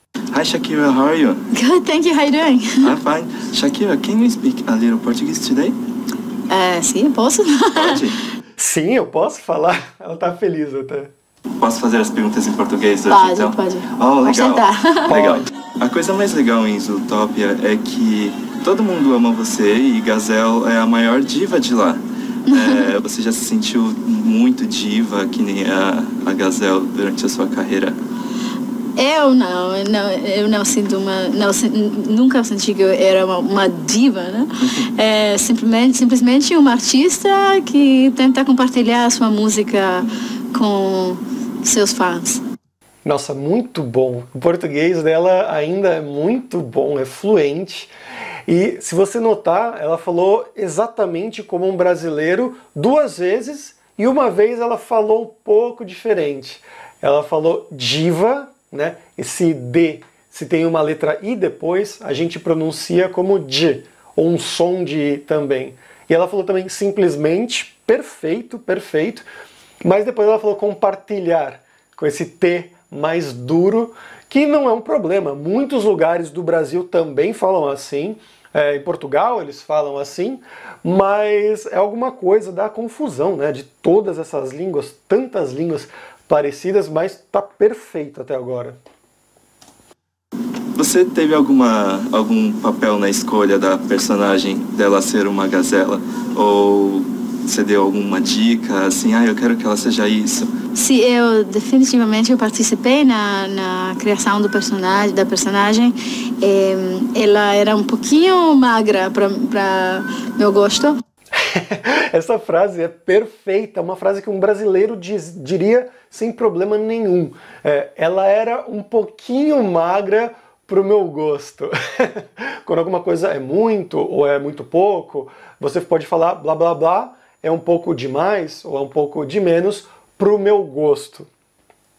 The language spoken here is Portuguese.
Hi Shakira, how are you? Good, thank you. How are you doing? I'm fine. Shakira, can you speak a little Portuguese today? Uh, sim, posso. Pode. Sim, eu posso falar. Ela tá feliz até. Posso fazer as perguntas em português hoje, Pode, então? pode. Oh, legal. Legal. A coisa mais legal em Zootopia é que todo mundo ama você e Gazelle é a maior diva de lá. É, você já se sentiu muito diva, que nem a, a Gazelle, durante a sua carreira? Eu não, eu não, eu não sinto uma, não, nunca senti que eu era uma, uma diva, né? É simplesmente, simplesmente uma artista que tenta compartilhar a sua música com seus fãs. Nossa, muito bom. O português dela ainda é muito bom, é fluente. E se você notar, ela falou exatamente como um brasileiro duas vezes e uma vez ela falou um pouco diferente. Ela falou diva, né? Esse D, se tem uma letra I depois, a gente pronuncia como D, ou um som de I também. E ela falou também simplesmente, perfeito, perfeito. Mas depois ela falou compartilhar, com esse T mais duro, que não é um problema. Muitos lugares do Brasil também falam assim. É, em Portugal eles falam assim, mas é alguma coisa da confusão, né? De todas essas línguas, tantas línguas parecidas, mas tá perfeito até agora. Você teve alguma, algum papel na escolha da personagem dela ser uma gazela? Ou você deu alguma dica, assim, ah, eu quero que ela seja isso? Sim, eu definitivamente eu participei na, na criação do personagem, da personagem. Eh, ela era um pouquinho magra para meu gosto. Essa frase é perfeita, uma frase que um brasileiro diz- diria sem problema nenhum. É, ela era um pouquinho magra pro meu gosto. Quando alguma coisa é muito ou é muito pouco, você pode falar blá blá blá, é um pouco demais ou é um pouco de menos pro meu gosto.